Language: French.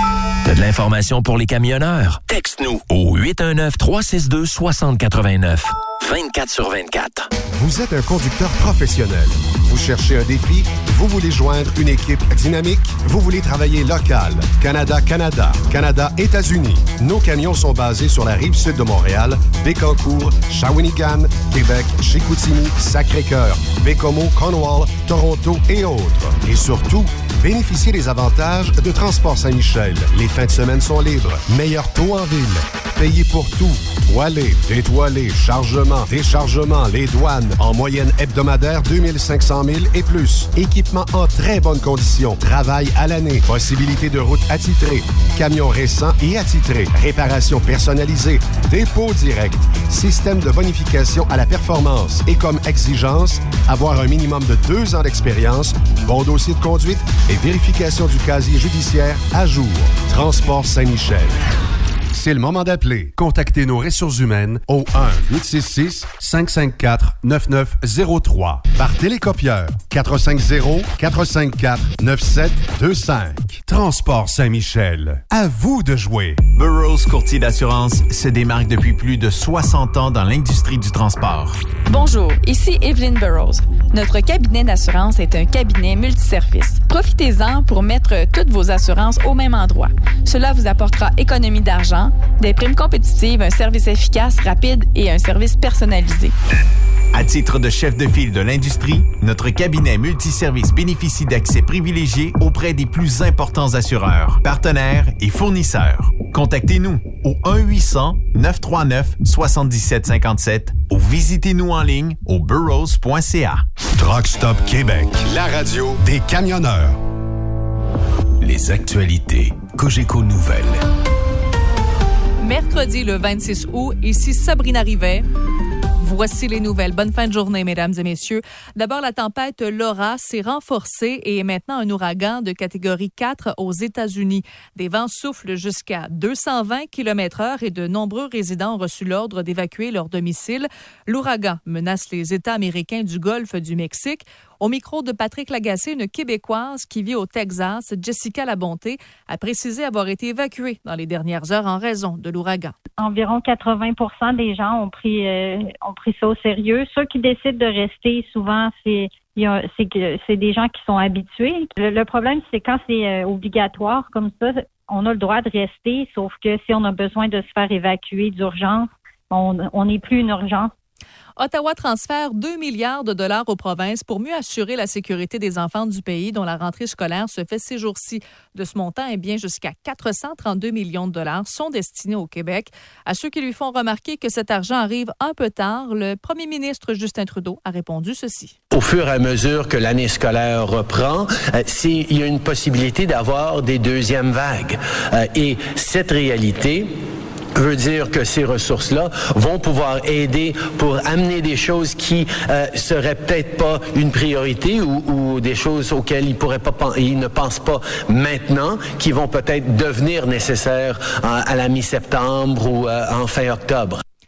T'as de l'information pour les camionneurs? Texte-nous au 819-362-6089. 24 sur 24. Vous êtes un conducteur professionnel. Vous cherchez un défi? Vous voulez joindre une équipe dynamique? Vous voulez travailler local? Canada-Canada, Canada-États-Unis. Nos camions sont basés sur la rive sud de Montréal, Bécancour, Shawinigan, Québec, Chicoutimi, Sacré-Cœur, Bécomo, Cornwall, Toronto et autres. Et surtout, bénéficiez des avantages de Transport Saint-Michel. Les fins de semaine sont libres. Meilleur taux en ville. Payé pour tout. Toilé, détoilé, chargement, déchargement, les douanes. En moyenne hebdomadaire, 2500 000 et plus. Équipement en très bonne condition. Travail à l'année. Possibilité de route attitrée. Camions récents et attitrés. Réparation personnalisée. Dépôt direct. Système de bonification à la performance. Et comme exigence, avoir un minimum de deux ans d'expérience, bon dossier de conduite et vérification du casier judiciaire à jour. Transport Saint-Michel. C'est le moment d'appeler. Contactez nos ressources humaines au 1-866-554-9903 par télécopieur 450-454-9725. Transport Saint-Michel. À vous de jouer. Burroughs Courtier d'assurance se démarque depuis plus de 60 ans dans l'industrie du transport. Bonjour, ici Evelyn Burrows. Notre cabinet d'assurance est un cabinet multiservice. Profitez-en pour mettre toutes vos assurances au même endroit. Cela vous apportera économie d'argent, des primes compétitives, un service efficace, rapide et un service personnalisé. À titre de chef de file de l'industrie, notre cabinet multiservice bénéficie d'accès privilégié auprès des plus importants assureurs, partenaires et fournisseurs. Contactez-nous au 1-800-939-7757 ou visitez-nous en ligne au burrows.ca. Truck Stop Québec. La radio Des camionneurs. Les actualités Cogeco Nouvelles. Mercredi le 26 août, ici Sabrina Rivet. Voici les nouvelles. Bonne fin de journée, mesdames et messieurs. D'abord, la tempête Laura s'est renforcée et est maintenant un ouragan de catégorie 4 aux États-Unis. Des vents soufflent jusqu'à 220 km heure et de nombreux résidents ont reçu l'ordre d'évacuer leur domicile. L'ouragan menace les États américains du Golfe du Mexique. Au micro de Patrick Lagacé, une Québécoise qui vit au Texas, Jessica Labonté, a précisé avoir été évacuée dans les dernières heures en raison de l'ouragan. Environ 80% des gens ont pris, euh, ont pris ça au sérieux. Ceux qui décident de rester, souvent, c'est c'est des gens qui sont habitués. Le, problème, c'est quand c'est euh, obligatoire comme ça, on a le droit de rester, sauf que si on a besoin de se faire évacuer d'urgence, on n'est plus une urgence Ottawa transfère 2 milliards de dollars aux provinces pour mieux assurer la sécurité des enfants du pays dont la rentrée scolaire se fait ces jours-ci. De ce montant, eh bien, jusqu'à 432 millions de dollars sont destinés au Québec. À ceux qui lui font remarquer que cet argent arrive un peu tard, le premier ministre Justin Trudeau a répondu ceci. Au fur et à mesure que l'année scolaire reprend, euh, il y a une possibilité d'avoir des deuxièmes vagues. Euh, et cette réalité, veut dire que ces ressources-là vont pouvoir aider pour amener des choses qui euh, seraient peut-être pas une priorité ou, des choses auxquelles ils pourraient pas ils ne pensent pas maintenant, qui vont peut-être devenir nécessaires à la mi-septembre ou euh, en fin octobre.